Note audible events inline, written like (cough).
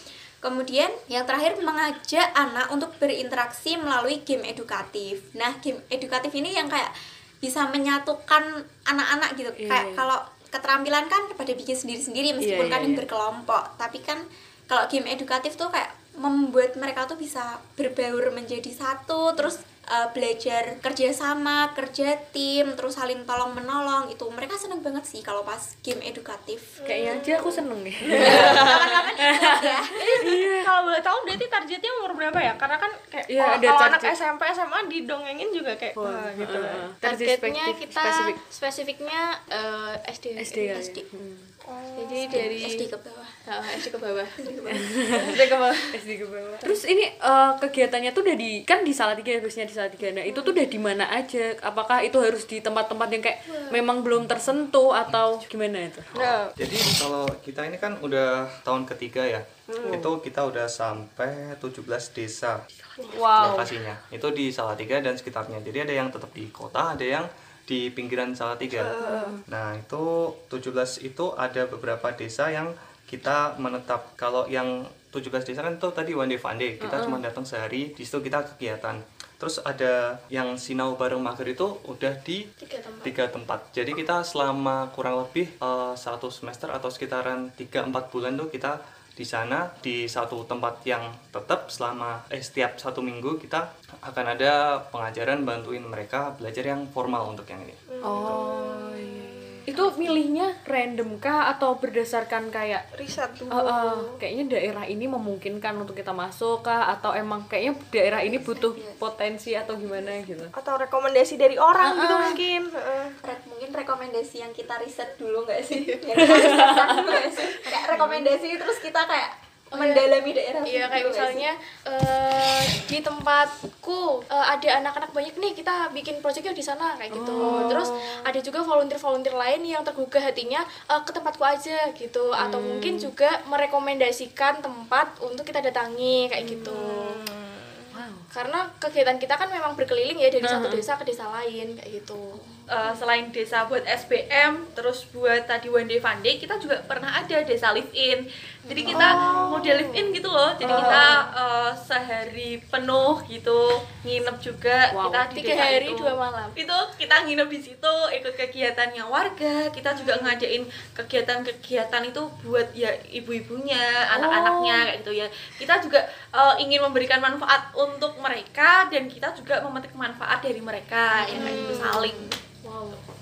Kemudian yang terakhir mengajak anak untuk berinteraksi melalui game edukatif. Nah, game edukatif ini yang kayak bisa menyatukan anak-anak gitu. Iya, kayak iya. kalau keterampilan kan pada bikin sendiri-sendiri meskipun Iya, kan iya, yang iya. berkelompok. Tapi kan kalau game edukatif tuh kayak membuat mereka tuh bisa berbaur menjadi satu, terus uh, belajar kerjasama, kerja tim, terus saling tolong menolong itu mereka seneng banget sih kalau pas game edukatif. kayaknya aja aku seneng nih (laughs) Kapan-kapan ya. Kalau boleh tahu berarti targetnya umur berapa ya? Karena kan kayak Iya, kalau anak. SMP SMA didongengin juga kayak wah gitu. Heeh. targetnya kita spesifik. spesifiknya eh, SD SD SD. Hmm. Jadi dari SD ke bawah. Ah, SD ke bawah (laughs) SD ke bawah. (laughs) SD ke bawah. Terus ini eh, kegiatannya tuh udah di kan di Salatiga biasanya di Salatiga. Nah, itu tuh udah di mana aja? Apakah itu harus di tempat-tempat yang kayak memang belum tersentuh atau gimana itu? Nah, Jadi kalau kita ini kan udah tahun ketiga ya, itu kita udah sampai 17 desa Wow. lokasinya. Itu di Salatiga dan sekitarnya. Jadi ada yang tetap di kota, ada yang di pinggiran Salatiga. Nah itu 17 itu ada beberapa desa yang kita menetap. Kalau yang 17 desa kan itu tadi one day fun day. Kita cuma datang sehari, di situ kita kegiatan. Terus ada yang sinau bareng mager itu udah di tiga tempat tiga tempat. Jadi kita selama kurang lebih eh, satu semester atau sekitaran 3-4 bulan tuh kita di sana di satu tempat yang tetap selama eh setiap satu minggu kita akan ada pengajaran bantuin mereka belajar yang formal untuk yang ini. Oh, iya. Itu milihnya random kah atau berdasarkan kayak riset dulu. eh, eh, kayaknya daerah ini memungkinkan untuk kita masuk kah atau emang kayaknya daerah ini butuh potensi atau gimana gitu? Atau rekomendasi dari orang gitu mungkin. Heeh. Re- mungkin rekomendasi yang kita riset dulu nggak sih? (laughs) nggak sih? Kayak rekomendasi terus kita kayak mendalami daerah Iya gitu kayak misalnya eh, di tempatku eh, ada anak-anak banyak nih kita bikin proyeknya di sana kayak gitu. Terus ada juga volunteer-volunteer lain yang tergugah hatinya eh, ke tempatku aja gitu atau mungkin juga merekomendasikan tempat untuk kita datangi kayak gitu. Wow. Karena kegiatan kita kan memang berkeliling ya dari satu desa ke desa lain kayak gitu. Eh, selain desa buat SBM, terus buat tadi one day fun day, kita juga pernah ada desa live in. Jadi kita model live in gitu loh. Jadi kita eh, sehari penuh gitu nginep juga Wow. kita di Tiga desa hari itu. dua malam. Itu kita nginep di situ, ikut kegiatannya warga. Kita juga ngadain kegiatan-kegiatan itu buat ya ibu-ibunya, anak-anaknya kayak gitu ya. Kita juga eh, ingin memberikan manfaat untuk mereka dan kita juga memetik manfaat dari mereka yang kayak gitu saling. Wow.